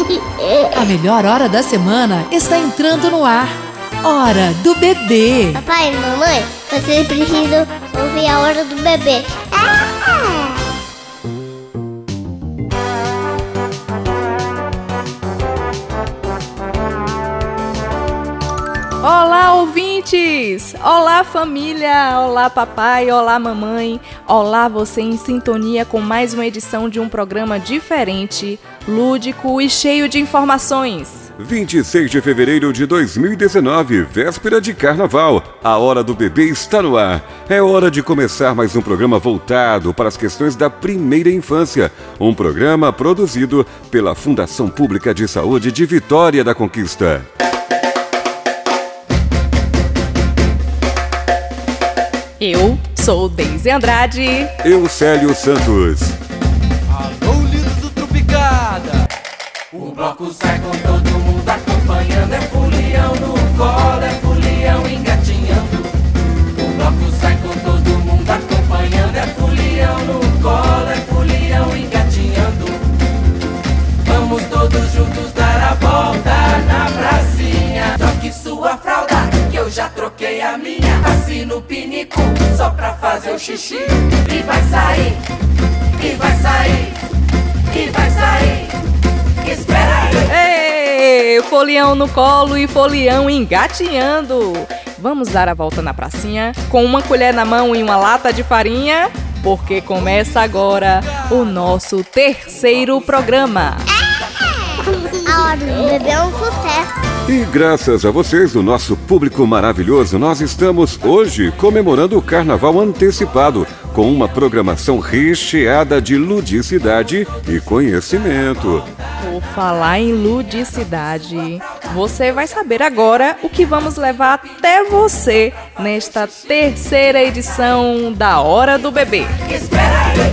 A melhor hora da semana está entrando no ar. Hora do bebê. Papai e mamãe, vocês precisam ouvir a hora do bebê. Olá, ouvintes! Olá, família! Olá, papai! Olá, mamãe! Olá, você em sintonia com mais uma edição de um programa diferente, lúdico e cheio de informações. 26 de fevereiro de 2019, véspera de carnaval. A hora do bebê está no ar. É hora de começar mais um programa voltado para as questões da primeira infância. Um programa produzido pela Fundação Pública de Saúde de Vitória da Conquista. Eu sou Deise Andrade. Eu, Célio Santos. Alô, lidos do Tropicada. O bloco sai com todo mundo acompanhando. É folião no colo, é folião engatinhando. O bloco sai com todo mundo acompanhando. É folião no colo, é folião engatinhando. Vamos todos juntos dar a volta na pracinha. Troque sua fralda, que eu já troquei a minha. Passe no pinico, só pra fazer o xixi. E vai sair, e vai sair, e vai sair. Espera aí. Ei, folião no colo e folião engatinhando. Vamos dar a volta na pracinha com uma colher na mão e uma lata de farinha, porque começa agora o nosso terceiro programa. A hora do bebê é um sucesso. E graças a vocês, o nosso público maravilhoso, nós estamos hoje comemorando o Carnaval antecipado, com uma programação recheada de ludicidade e conhecimento. Por falar em ludicidade, você vai saber agora o que vamos levar até você nesta terceira edição da Hora do Bebê.